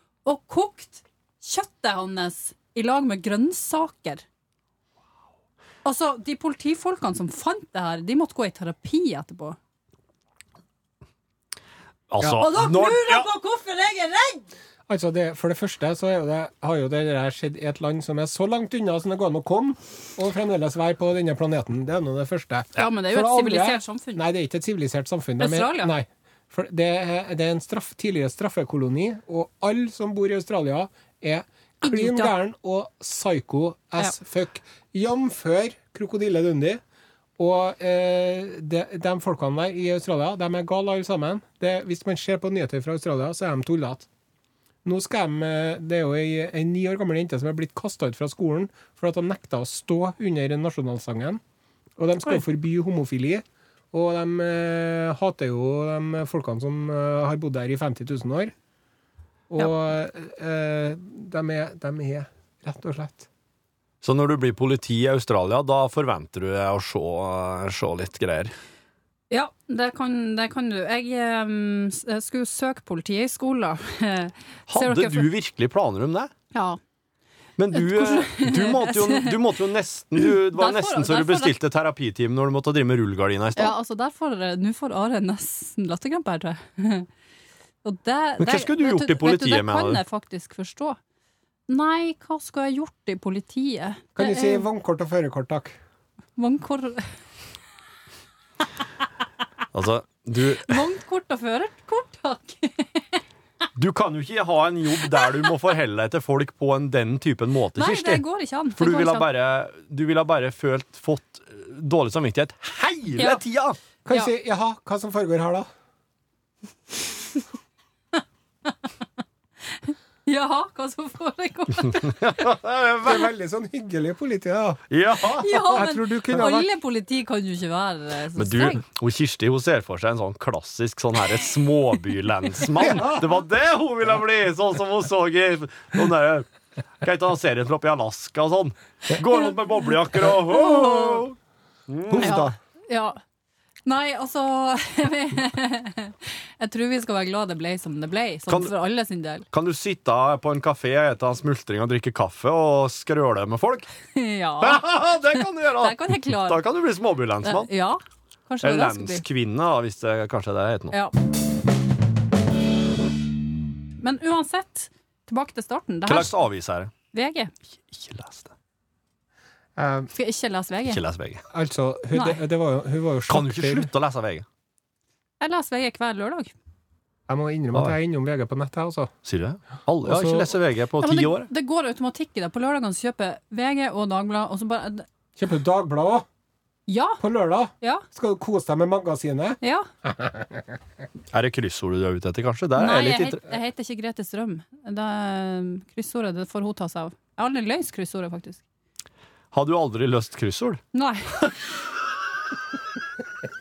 og kokt kjøttet hans i lag med grønnsaker. Altså, de politifolkene som fant det her, de måtte gå i terapi etterpå. Altså, Og da når- lurer ja. jeg på hvorfor jeg er redd! Altså, det, For det første så er jo det, har jo det der skjedd i et land som er så langt unna som det går an å komme, og fremdeles være på denne planeten. Det er nå det første. Ja, men det er jo For et andre- sivilisert samfunn. Nei, det er ikke et sivilisert samfunn. De er- Australia? Nei. For det er, det er en straff, tidligere straffekoloni, og alle som bor i Australia, er klin Idioter. gæren og psycho as fuck. Jamfør Krokodille Dundee. Og eh, de, de folkene der i Australia, de er gale alle sammen. Det, hvis man ser på nyheter fra Australia, så er de tullete. Nå skal de, eh, Det er jo ei, ei ni år gammel jente som er blitt kasta ut fra skolen for at de nekta å stå under nasjonalsangen. Og de skal Oi. forby homofili. Og de eh, hater jo de folkene som eh, har bodd her i 50 000 år. Og eh, de, er, de er rett og slett Så når du blir politi i Australia, da forventer du deg å se, se litt greier. Ja, det kan, det kan du. Jeg, ehm, s- jeg skulle søke politihøgskolen. Ser Hadde dere du virkelig planer om det? Ja. Men du, eh, du, måtte, jo, du måtte jo nesten du, Det var Der får- nesten så der du får- bestilte terapitime når du måtte drive med rullegardina i stad. ja, altså der får Nå får Are nesten latterkrampe her, tror jeg. Og det, Men hva det- skulle du vet gjort i vet du, politiet, Det mener kan du? jeg faktisk forstå. Nei, hva skulle jeg gjort i politiet? Kan du Det si er vannkort og førerkort, takk? Vognkort Altså, du, vognkort og førerkort, takk! du kan jo ikke ha en jobb der du må forholde deg til folk på en den typen måte, Nei, Kirsti. det går ikke an. For Det du går ville ikke an. bare, du ville bare følt, fått eh, dårlig samvittighet hele Ja. tida! Kan du Ja. si jaha, hva som foregår her, da? Jaha, hva som foregår? Det er veldig sånn hyggelig politi, da. Ja. Ja, Jeg tror du men kunne ha vært alle politi kan jo ikke være eh, så Men du, streng. hun Kirsti hun ser for seg en sånn klassisk sånn herre småbylensmann. Det var det hun ville bli! Sånn som hun så i noen derre Hva heter den serien fra oppe i Alaska og sånn? Går rundt med boblejakker og ho, ho. Huff, da. Ja. Nei, altså Jeg tror vi skal være glad det ble som det ble, sånn Kan- for alle sin del. Kan du sitte på en kafé, ete en smultring og drikke kaffe og skrøle med folk? Ja. det kan du gjøre! Det kan jeg klare. Da kan du bli småbylensmann. Eh, Ja, kanskje det Eller er det jeg skal bli. landskvinne, da, hvis det kanskje er det det heter nå. Ja. Men uansett, tilbake til starten. Det Hva her slags avis er det? VG. Ikke les det. Eh, Skal jeg ikke lese VG? Ikke les VG. altså, hun, Nei. det, det var jo, hun var jo Kan du ikke sjakkfyr. slutte å lese VG? Jeg leser VG hver lørdag. Jeg må innrømme at jeg er innom VG på nettet, altså. Sier du det? Alle, jeg har Også- ikke lest VG på Ja, men ti det, år. det går automatikk i det. På lørdagene så kjøper jeg VG og Dagbladet, og så bare Kjøper du Dagbladet òg? Ja! På lørdag? Ja! Skal du kose deg med magasinet? ja. Er det kryssordet du er ute etter, kanskje? Det er Nei, litt jeg, het, inter- jeg heter ikke Grete Strøm. Det er kryssordet det får hun ta seg av. Jeg har aldri løst kryssordet, faktisk. Har du aldri løst kryssord? Nei.